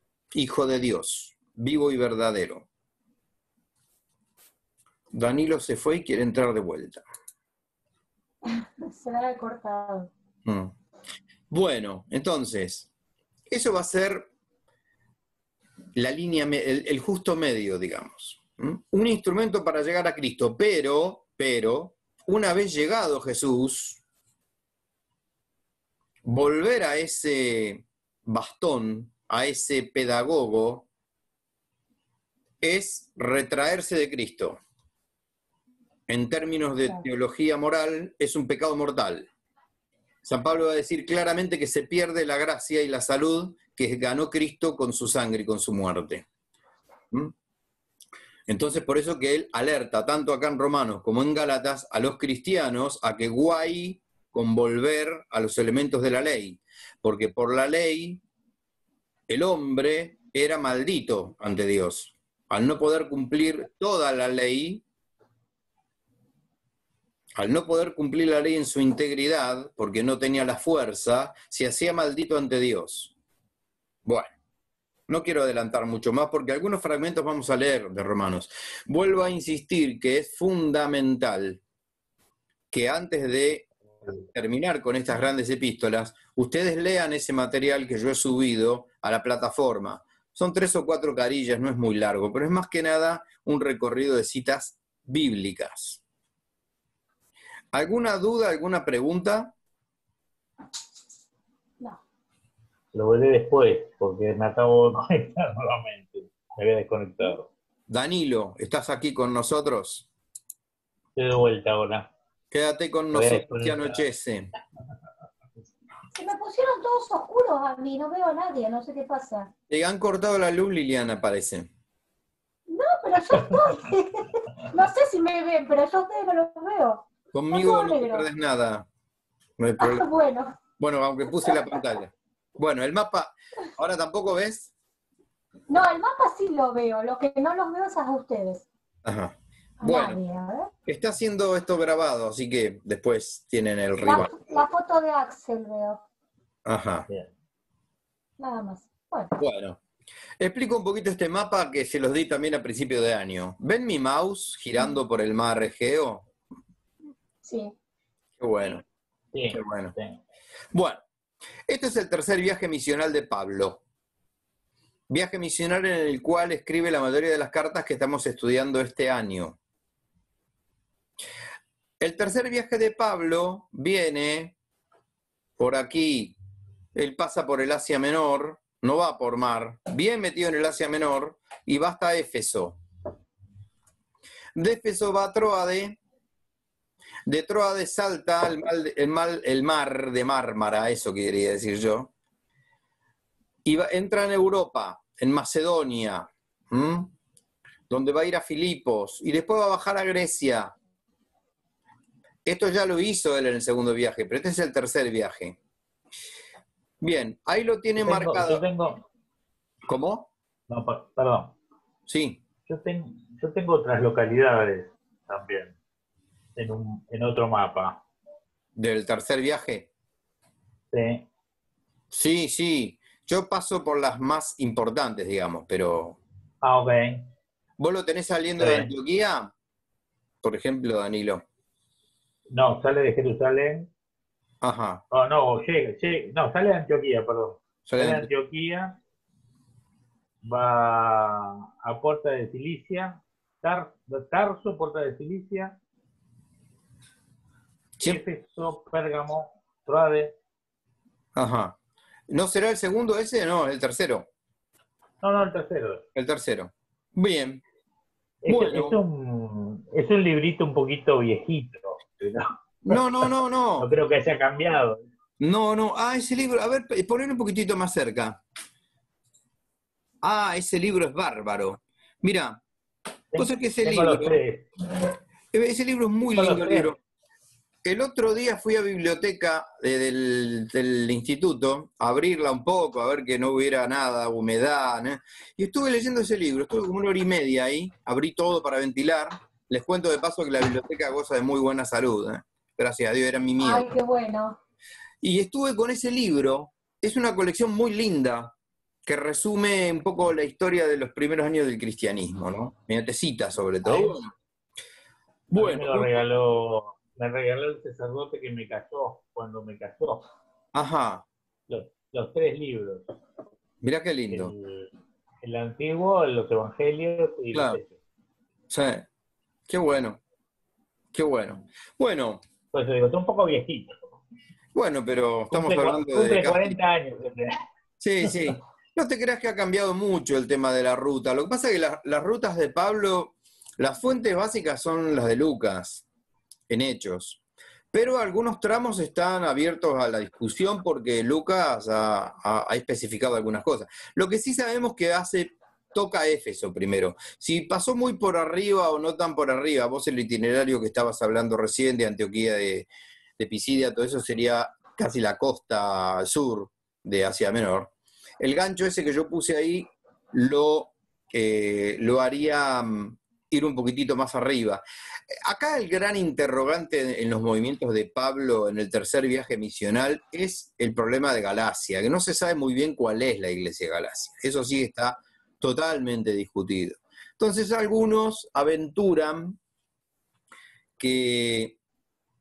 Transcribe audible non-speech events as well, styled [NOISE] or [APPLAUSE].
Hijo de Dios, vivo y verdadero. Danilo se fue y quiere entrar de vuelta. [LAUGHS] Se ha cortado. Mm. Bueno, entonces, eso va a ser la línea, el, el justo medio, digamos. Un instrumento para llegar a Cristo, pero, pero, una vez llegado Jesús, volver a ese bastón, a ese pedagogo, es retraerse de Cristo. En términos de teología moral, es un pecado mortal. San Pablo va a decir claramente que se pierde la gracia y la salud que ganó Cristo con su sangre y con su muerte. ¿Mm? Entonces, por eso que él alerta, tanto acá en Romanos como en Gálatas, a los cristianos a que guay con volver a los elementos de la ley. Porque por la ley, el hombre era maldito ante Dios. Al no poder cumplir toda la ley, al no poder cumplir la ley en su integridad, porque no tenía la fuerza, se hacía maldito ante Dios. Bueno, no quiero adelantar mucho más porque algunos fragmentos vamos a leer de Romanos. Vuelvo a insistir que es fundamental que antes de terminar con estas grandes epístolas, ustedes lean ese material que yo he subido a la plataforma. Son tres o cuatro carillas, no es muy largo, pero es más que nada un recorrido de citas bíblicas. ¿Alguna duda, alguna pregunta? No. Lo veré después, porque me acabo de [LAUGHS] conectar nuevamente. Me había desconectado. Danilo, ¿estás aquí con nosotros? Estoy de vuelta ahora. Quédate con nosotros que anochece. Se me pusieron todos oscuros a mí, no veo a nadie, no sé qué pasa. Te han cortado la luz, Liliana, parece. No, pero yo estoy. [LAUGHS] no sé si me ven, pero yo a ustedes no los veo. Conmigo no te negro. perdés nada. No hay Ah, bueno. Bueno, aunque puse la pantalla. Bueno, el mapa, ¿ahora tampoco ves? No, el mapa sí lo veo, lo que no los veo es a ustedes. Ajá. Bueno. Está haciendo esto grabado, así que después tienen el La, rival. la foto de Axel veo, Ajá. Bien. nada más. Bueno, Bueno. Explico un poquito este mapa que se los di también a principio de año. ¿Ven mi mouse girando por el mar Egeo? Sí. Qué bueno, Sí, qué bueno. sí. Bueno, este es el tercer viaje misional de Pablo. Viaje misional en el cual escribe la mayoría de las cartas que estamos estudiando este año. El tercer viaje de Pablo viene por aquí. Él pasa por el Asia Menor, no va por mar, bien metido en el Asia Menor y va hasta Éfeso. De Éfeso va a Troade, de Troade salta el, mal- el mal- el mar de Mármara, eso quería decir yo, y va- entra en Europa, en Macedonia, ¿m? donde va a ir a Filipos, y después va a bajar a Grecia. Esto ya lo hizo él en el segundo viaje, pero este es el tercer viaje. Bien, ahí lo tiene Tengo- marcado. yo tengo, ¿Cómo? no, per- perdón, Sí. yo, yo tengo otras localidades también en, un, en otro mapa. ¿Del tercer viaje? Sí. Sí, sí. Yo paso por las más importantes, digamos, pero Ah, ok. ¿Vos lo tenés saliendo de. Antioquía? Por ejemplo, Danilo. No, sale de Jerusalén. Ajá. Oh, no, llega, llega- no, sale de Antioquía, perdón. Sale de Antioquía. Va a Puerta de Cilicia, Tar- Tarso, Puerta de Cilicia, Éfeso, Pérgamo, Troade. Ajá. ¿No será el segundo ese? No, el tercero. No, no, el tercero. El tercero. Bien. Es, Bueno. es un, es un librito un poquito viejito, pero No, no, no, no [LAUGHS] no. creo que haya cambiado. No, no. Ah, ese libro. A ver, ponelo un poquitito más cerca. Ah, ese libro es bárbaro. Mira, cosa que ese libro. tres. Ese libro es muy lindo libro. El otro día fui a biblioteca eh, del, del instituto a abrirla un poco, a ver que no hubiera nada, humedad, ¿no? y estuve leyendo ese libro, estuve como una hora y media ahí, abrí todo para ventilar. Les cuento de paso que la biblioteca goza de muy buena salud, ¿eh? gracias a Dios, era mi miedo. Ay, qué bueno. Y estuve con ese libro, es una colección muy linda, que resume un poco la historia de los primeros años del cristianismo, ¿no? Mediante citas sobre todo. Bueno, me lo regaló, me regaló el sacerdote que me casó, cuando me casó. Ajá. los, los tres libros. Mirá qué lindo. El, el antiguo, los evangelios y Claro. los hechos. Sí. Qué bueno. Qué bueno. Bueno, Pues digo, está un poco viejito. bueno, pero estamos Cumple, hablando de cumple casi 40 años. Sí, sí. No te creas que ha cambiado mucho el tema de la ruta. Lo que pasa es que la- las rutas de Pablo, las fuentes básicas son las de Lucas, en hechos. Pero algunos tramos están abiertos a la discusión porque Lucas ha, especificado algunas cosas. Lo que sí sabemos que hace, toca Éfeso primero. Si pasó muy por arriba o no tan por arriba, vos el itinerario que estabas hablando recién de Antioquía de, de Pisidia, todo eso sería casi la costa sur de Asia Menor. El gancho ese que yo puse ahí lo, eh, lo haría mm, ir un poquitito más arriba. Acá el gran interrogante en los movimientos de Pablo en el tercer viaje misional es el problema de Galacia, que no se sabe muy bien cuál es la iglesia de Galacia. Eso sí está totalmente discutido. Entonces algunos aventuran que